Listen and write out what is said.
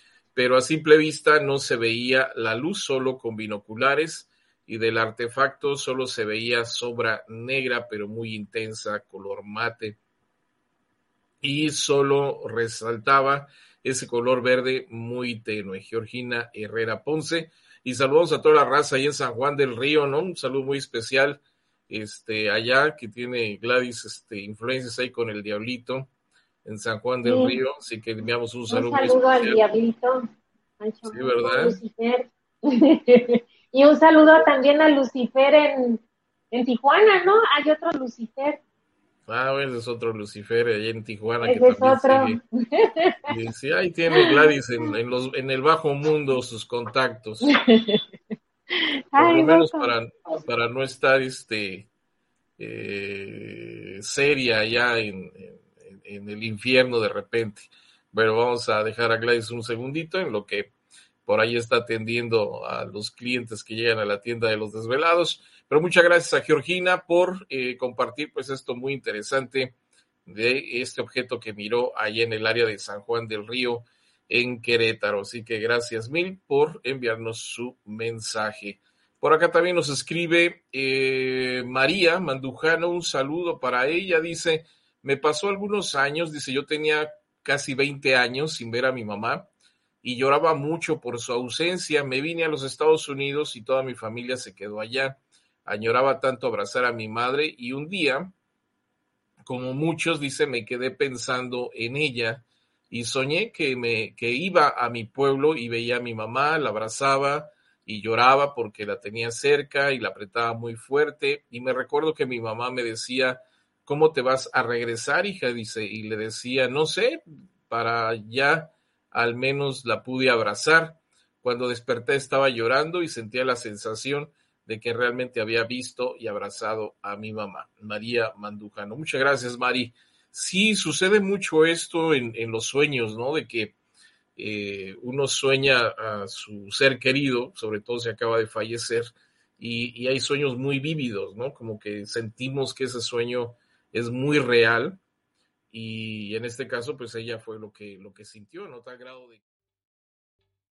pero a simple vista no se veía la luz solo con binoculares y del artefacto solo se veía sobra negra pero muy intensa, color mate. Y solo resaltaba ese color verde muy tenue. Georgina Herrera Ponce. Y saludos a toda la raza ahí en San Juan del Río, ¿no? Un saludo muy especial este, allá, que tiene Gladys este, influencias ahí con el Diablito en San Juan del Río, así que enviamos un saludo. Un saludo al Diablito. sí, ¿verdad? Lucifer. y un saludo también a Lucifer en, en Tijuana, ¿no? Hay otro Lucifer. Ah, bueno, es otro Lucifer allá en Tijuana. Ese es otro. Y, sí, ahí tiene Gladys en, en, los, en el bajo mundo sus contactos. Por lo menos para, para no estar este eh, seria ya en, en, el infierno de repente. Pero vamos a dejar a Gladys un segundito en lo que por ahí está atendiendo a los clientes que llegan a la tienda de los desvelados. Pero muchas gracias a Georgina por eh, compartir pues esto muy interesante de este objeto que miró allá en el área de San Juan del Río en Querétaro. Así que gracias mil por enviarnos su mensaje. Por acá también nos escribe eh, María Mandujano, un saludo para ella. Dice, me pasó algunos años, dice, yo tenía casi 20 años sin ver a mi mamá y lloraba mucho por su ausencia. Me vine a los Estados Unidos y toda mi familia se quedó allá. Añoraba tanto abrazar a mi madre y un día, como muchos, dice, me quedé pensando en ella y soñé que me que iba a mi pueblo y veía a mi mamá, la abrazaba y lloraba porque la tenía cerca y la apretaba muy fuerte y me recuerdo que mi mamá me decía, "¿Cómo te vas a regresar, hija?" dice y le decía, "No sé, para ya al menos la pude abrazar." Cuando desperté estaba llorando y sentía la sensación de que realmente había visto y abrazado a mi mamá, María Mandujano. Muchas gracias, Mari sí sucede mucho esto en, los sueños, ¿no? De que eh, uno sueña a su ser querido, sobre todo si acaba de fallecer, y, y, hay sueños muy vívidos, ¿no? Como que sentimos que ese sueño es muy real, y en este caso, pues ella fue lo que, lo que sintió, ¿no? Tal grado de...